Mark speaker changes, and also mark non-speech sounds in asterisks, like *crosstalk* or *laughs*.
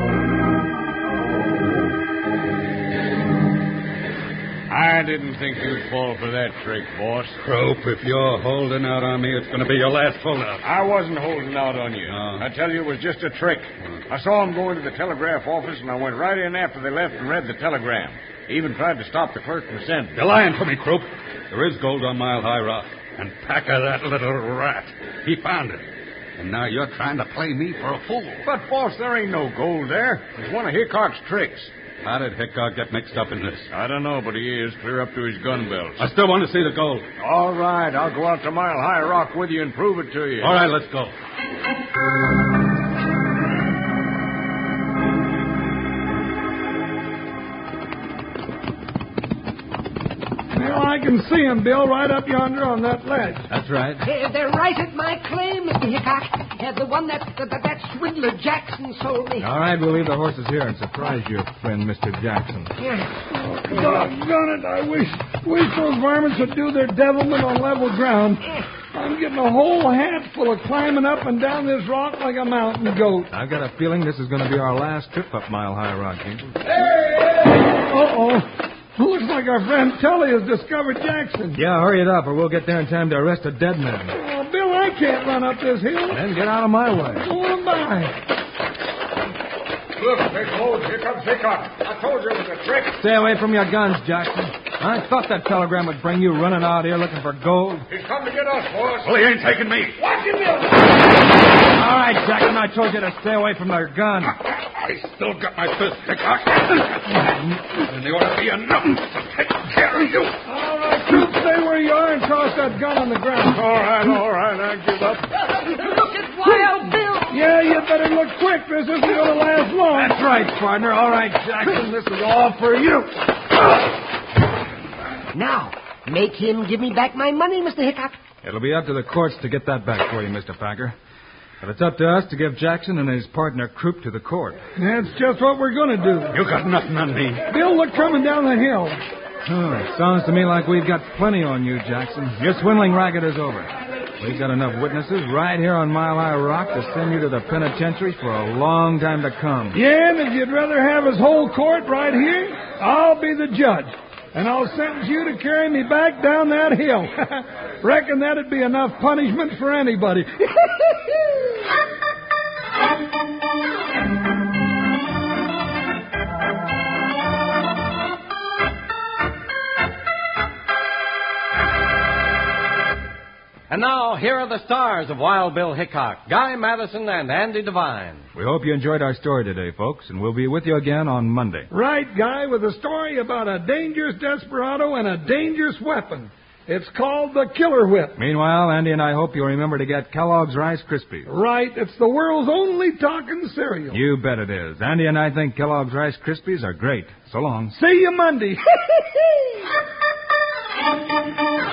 Speaker 1: didn't think you'd fall for that trick, boss.
Speaker 2: Crope, if you're holding out on me, it's going to be your last Uh-huh. holdout.
Speaker 1: I wasn't holding out on you. I tell you, it was just a trick.
Speaker 2: Uh-huh.
Speaker 1: I saw him go into the telegraph office, and I went right in after they left and read the telegram. Even tried to stop the clerk from sending. it.
Speaker 2: You're lying to me, Crope. There is gold on Mile High Rock. And Packer, that little rat, he found it. And now you're trying to play me for a fool.
Speaker 1: But, boss, there ain't no gold there. It's one of Hickok's tricks.
Speaker 2: How did Hickok get mixed up in this?
Speaker 1: I don't know, but he is clear up to his gun belt.
Speaker 2: I still want to see the gold.
Speaker 1: *laughs* All right, I'll go out to Mile High Rock with you and prove it to you.
Speaker 2: All right, let's go.
Speaker 3: Now I can see him, Bill, right up yonder on that ledge.
Speaker 4: That's right.
Speaker 5: Eh, They're right at my claim, Mr. Hickok. Eh, the one that, that that swindler Jackson sold me.
Speaker 4: All right, we'll leave the horses here and surprise your friend, Mr. Jackson.
Speaker 5: Yeah.
Speaker 3: Doggone it, I wish, wish those varmints would do their devilment on level ground.
Speaker 5: eh.
Speaker 3: I'm getting a whole hat full of climbing up and down this rock like a mountain goat.
Speaker 4: I've got a feeling this is going to be our last trip up Mile High Rock, Jenkins.
Speaker 3: Uh-oh. Looks like our friend Tully has discovered Jackson.
Speaker 4: Yeah, hurry it up, or we'll get there in time to arrest a dead man.
Speaker 3: Well, Bill, I can't run up this hill.
Speaker 4: Then get out of my way.
Speaker 3: Go on by.
Speaker 1: Look, big hold. Here comes Hickok. I told you it was a trick.
Speaker 4: Stay away from your guns, Jackson. I thought that telegram would bring you running out here looking for gold.
Speaker 1: He's come to get us, boss.
Speaker 2: Well, he ain't taking me.
Speaker 1: Watch him, Bill.
Speaker 4: All right, Jackson, I told you to stay away from their gun.
Speaker 2: I still got my fist, Hickok. And there ought to be enough to take care of you.
Speaker 3: All right, Coop, stay where you are and toss that gun on the ground.
Speaker 1: All right, all right. I give up.
Speaker 5: Look at Wild Bill.
Speaker 3: Yeah, you better look quick. This isn't going to last long.
Speaker 4: That's right, partner. All right, Jackson, this is all for you.
Speaker 5: Now, make him give me back my money, Mr. Hickok.
Speaker 4: It'll be up to the courts to get that back for you, Mr. Packer. But it's up to us to give Jackson and his partner Croup to the court.
Speaker 3: That's just what we're going to do.
Speaker 2: You got nothing on me.
Speaker 3: Bill, look coming down the hill.
Speaker 4: Oh, it sounds to me like we've got plenty on you, Jackson. Your swindling racket is over. We've got enough witnesses right here on Mile High Rock to send you to the penitentiary for a long time to come.
Speaker 3: Yeah, and if you'd rather have his whole court right here, I'll be the judge. And I'll sentence you to carry me back down that hill. *laughs* Reckon that'd be enough punishment for anybody. *laughs*
Speaker 6: And now, here are the stars of Wild Bill Hickok, Guy Madison, and Andy Devine.
Speaker 4: We hope you enjoyed our story today, folks, and we'll be with you again on Monday.
Speaker 3: right, guy, with a story about a dangerous desperado and a dangerous weapon. It's called the killer whip.
Speaker 4: Meanwhile, Andy and I hope you'll remember to get Kellogg's Rice Krispies.
Speaker 3: Right, it's the world's only talking cereal.
Speaker 4: You bet it is. Andy and I think Kellogg's Rice Krispies are great. So long.
Speaker 3: See you Monday.